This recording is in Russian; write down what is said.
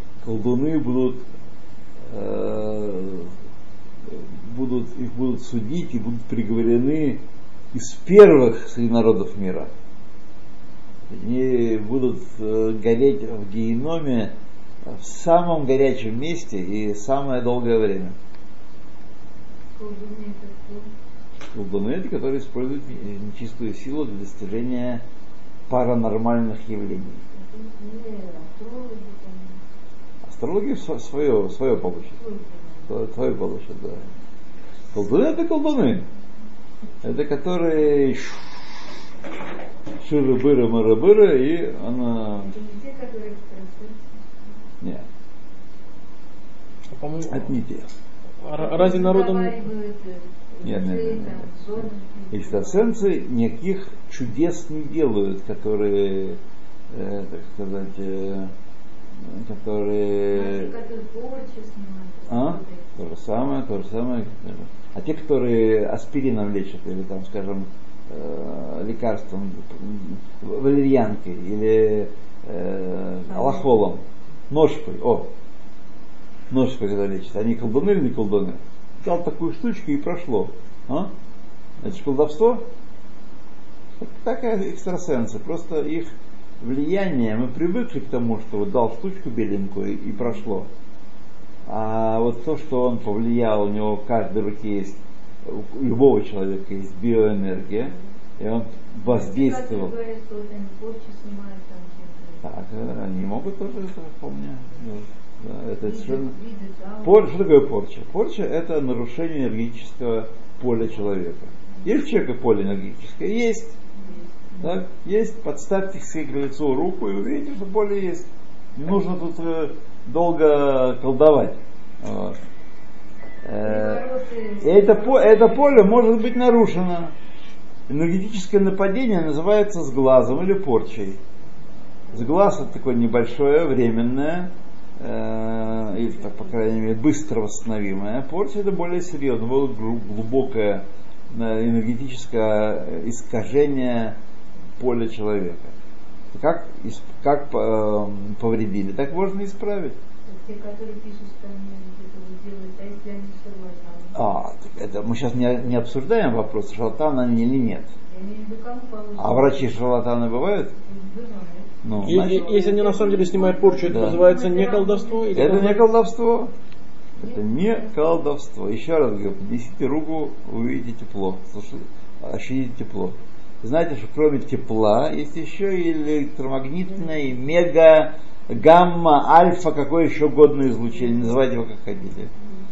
колдуны будут, э, будут, их будут судить и будут приговорены из первых среди народов мира. Они будут э, гореть в геноме в самом горячем месте и самое долгое время. Колдуны это которые используют нечистую силу для достижения паранормальных явлений. Астрологи свое, свое получат. Твое получат, да. Колдуны это колдуны. Это которые ширы-быры, мыры-быры, и она... Нет. По-моему, Это не те. А разве народом... Нет, нет, нет, нет. Экстрасенсы никаких чудес не делают, которые, э, так сказать, э, которые... А? То же самое, то же самое. А те, которые аспирином лечат, или там, скажем, э, лекарством, валерьянкой, или э, аллахолом, ножкой, о, ножкой когда лечит, они колдуны или не колдуны? Дал такую штучку и прошло. А? Это же колдовство? Такая экстрасенсы, просто их влияние, мы привыкли к тому, что вот дал штучку беленькую и прошло. А вот то, что он повлиял, у него в каждой руке есть, у любого человека есть биоэнергия, и он воздействовал. Так, они могут тоже это помню. Да, это совершенно... Пор... Что такое порча? Порча это нарушение энергетического поля человека. Есть у человека поле энергетическое? Есть. Так, есть. Подставьте к лицу руку и увидите, что поле есть. Не нужно тут э, долго колдовать. Вот. Э, это, это поле может быть нарушено. Энергетическое нападение называется с глазом или порчей. С глаз это такое небольшое, временное, э, или, так, по крайней мере, быстро восстановимое. Порча это более серьезно, было глубокое э, энергетическое искажение поле человека. Как, как э, повредили, так можно исправить. Те, которые пишут, что они это делают, а если они шарлатаны? А, это мы сейчас не, не обсуждаем вопрос, шарлатаны они или нет. А врачи шарлатаны бывают? Ну, И- значит, и- Если они на самом деле снимают порчу, это Да. называется не колдовство? Или это не колдовство? Это не колдовство. Еще раз говорю, поднесите руку, увидите тепло. Слушай, ощутите тепло. Знаете, что кроме тепла есть еще и электромагнитное, мега, гамма, альфа, какое еще угодно излучение, называйте его как хотите.